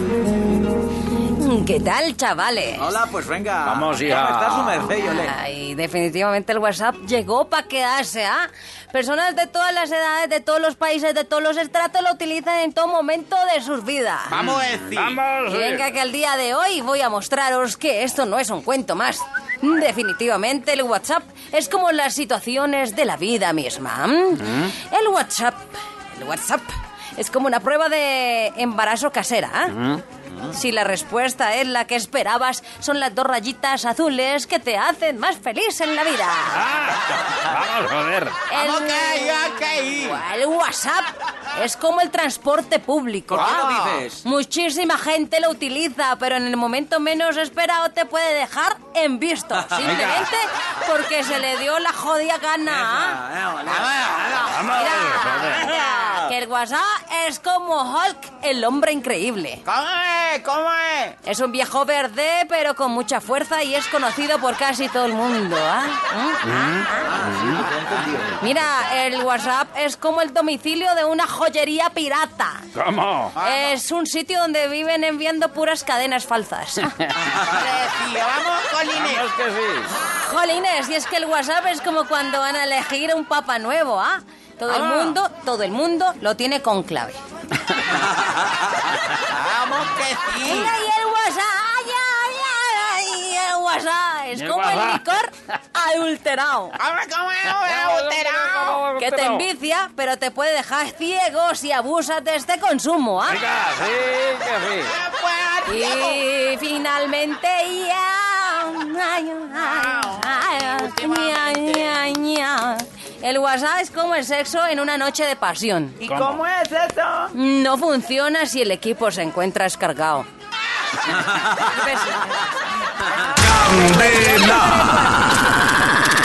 ¿Qué tal, chavales? Hola, pues venga. Vamos, hija. ¿Cómo está su merced, Ah, Yole? Ay, definitivamente el WhatsApp llegó para quedarse, ¿ah? Personas de todas las edades, de todos los países, de todos los estratos lo utilizan en todo momento de sus vidas. Vamos a decir. Vamos. Y venga que al día de hoy voy a mostraros que esto no es un cuento más. Definitivamente el WhatsApp es como las situaciones de la vida misma. ¿Mm? El WhatsApp, el WhatsApp es como una prueba de embarazo casera. ¿Mm? ¿eh? Si la respuesta es la que esperabas, son las dos rayitas azules que te hacen más feliz en la vida. Ah, vamos, joder. El, Ok, ok. el WhatsApp es como el transporte público. ¿Por qué lo Ah. dices? Muchísima gente lo utiliza, pero en el momento menos esperado te puede dejar en visto. Simplemente porque se le dio la jodida gana. ¿ah? Ah, vale, vale. Vamos, Mira, joder. mira, que el WhatsApp es como Hulk, el hombre increíble. ¿Cómo es? ¿Cómo es? Es un viejo verde, pero con mucha fuerza y es conocido por casi todo el mundo. ¿ah? ¿Mm? Mira, el WhatsApp es como el domicilio de una joyería pirata. ¿Cómo? Es un sitio donde viven enviando puras cadenas falsas. Hombre, tío, vamos, Colines. Vamos que sí. Jolines, y es que el WhatsApp es como cuando van a elegir un papa nuevo, ¿ah? Todo el mundo, todo el mundo lo tiene con clave. Vamos que Mira, sí. y el WhatsApp, ay, ay, ay, ay, y el WhatsApp es Y el como el WhatsApp. licor adulterado. Hombre, ¿cómo es? Adulterado. Que te envicia, pero te puede dejar ciego si abusas de este consumo, ¿ah? Venga, sí, que sí. Ah, pues, tío. Y finalmente ya. ay, ay, ay, ña, ña, ña. El WhatsApp es como el sexo en una noche de pasión. ¿Y cómo es eso? No funciona si el equipo se encuentra descargado. Candela.